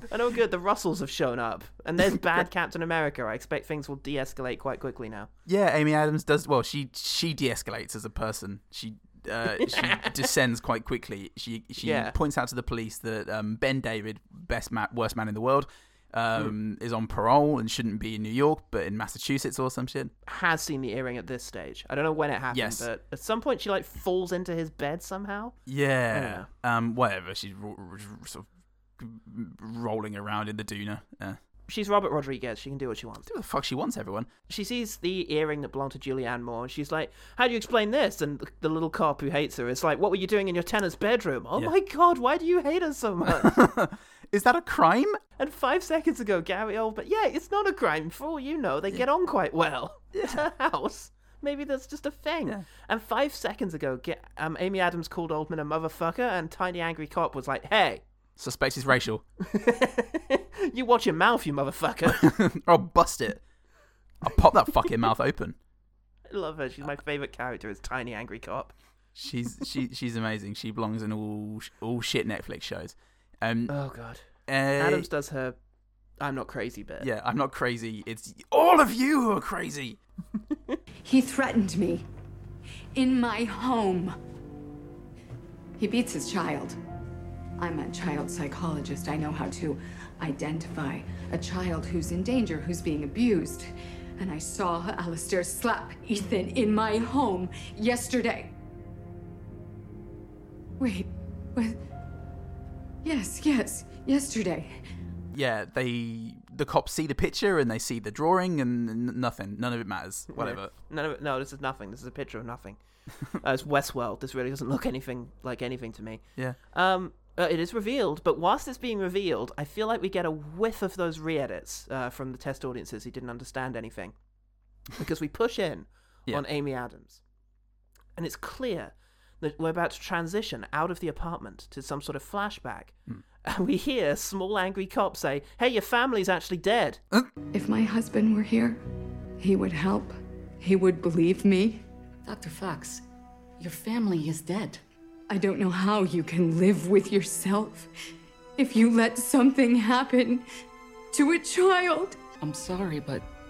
And oh, good, the Russells have shown up. And there's bad Captain America. I expect things will de escalate quite quickly now. Yeah, Amy Adams does well. She she de-escalates as a person. She uh, she descends quite quickly. She she Yeah. points out to the police that um, Ben David, best ma- worst man in the world, Hmm. um, is on parole and shouldn't be in New York, but in Massachusetts or some shit. Has seen the earring at this stage. I don't know when it happened, Yes. but at some point she like falls into his bed somehow. Yeah. Um. Whatever. She's ro- ro- ro- sort of rolling around in the doona. Yeah. She's Robert Rodriguez. She can do what she wants. Do what the fuck she wants, everyone. She sees the earring that belonged to Julianne Moore, and she's like, "How do you explain this?" And the, the little cop who hates her is like, "What were you doing in your tenant's bedroom? Oh Yeah. my god, why do you hate us so much?" Is that a crime? and five seconds ago, Gary Oldman, yeah, it's not a crime. For all you know, they get on quite well. It's her house. Maybe that's just a thing. And five seconds ago, Ga- um, Amy Adams called Oldman a motherfucker, and Tiny Angry Cop was like, "Hey, Suspect is racial. you watch your mouth, you motherfucker." I'll bust it. I'll pop that fucking mouth open. I love her. She's my favorite character. Is Tiny Angry Cop. She's she she's amazing. She belongs in all all shit Netflix shows. Um, oh god. uh, Adams does her I'm not crazy bit. Yeah, I'm not crazy. It's all of you who are crazy. He threatened me in my home. He beats his child. I'm a child psychologist. I know how to identify a child who's in danger, who's being abused. And I saw Alistair slap Ethan in my home yesterday. Wait, what? Yes, yes, yesterday. Yeah, they the cops see the picture and they see the drawing and n- nothing. None of it matters. Whatever. None of it, no, this is nothing. This is a picture of nothing. uh, it's Westworld. This really doesn't look anything like anything to me. Yeah. Um, uh, it is revealed, but whilst it's being revealed, I feel like we get a whiff of those re-edits uh, from the test audiences who didn't understand anything, because we push in Yeah. on Amy Adams, and it's clear that we're about to transition out of the apartment to some sort of flashback, and we hear small angry cop say, "Hey, your family's actually dead." If my husband were here, he would help. He would believe me. Dr. Fox, your family is dead. I don't know how you can live with yourself if you let something happen to a child. I'm sorry, but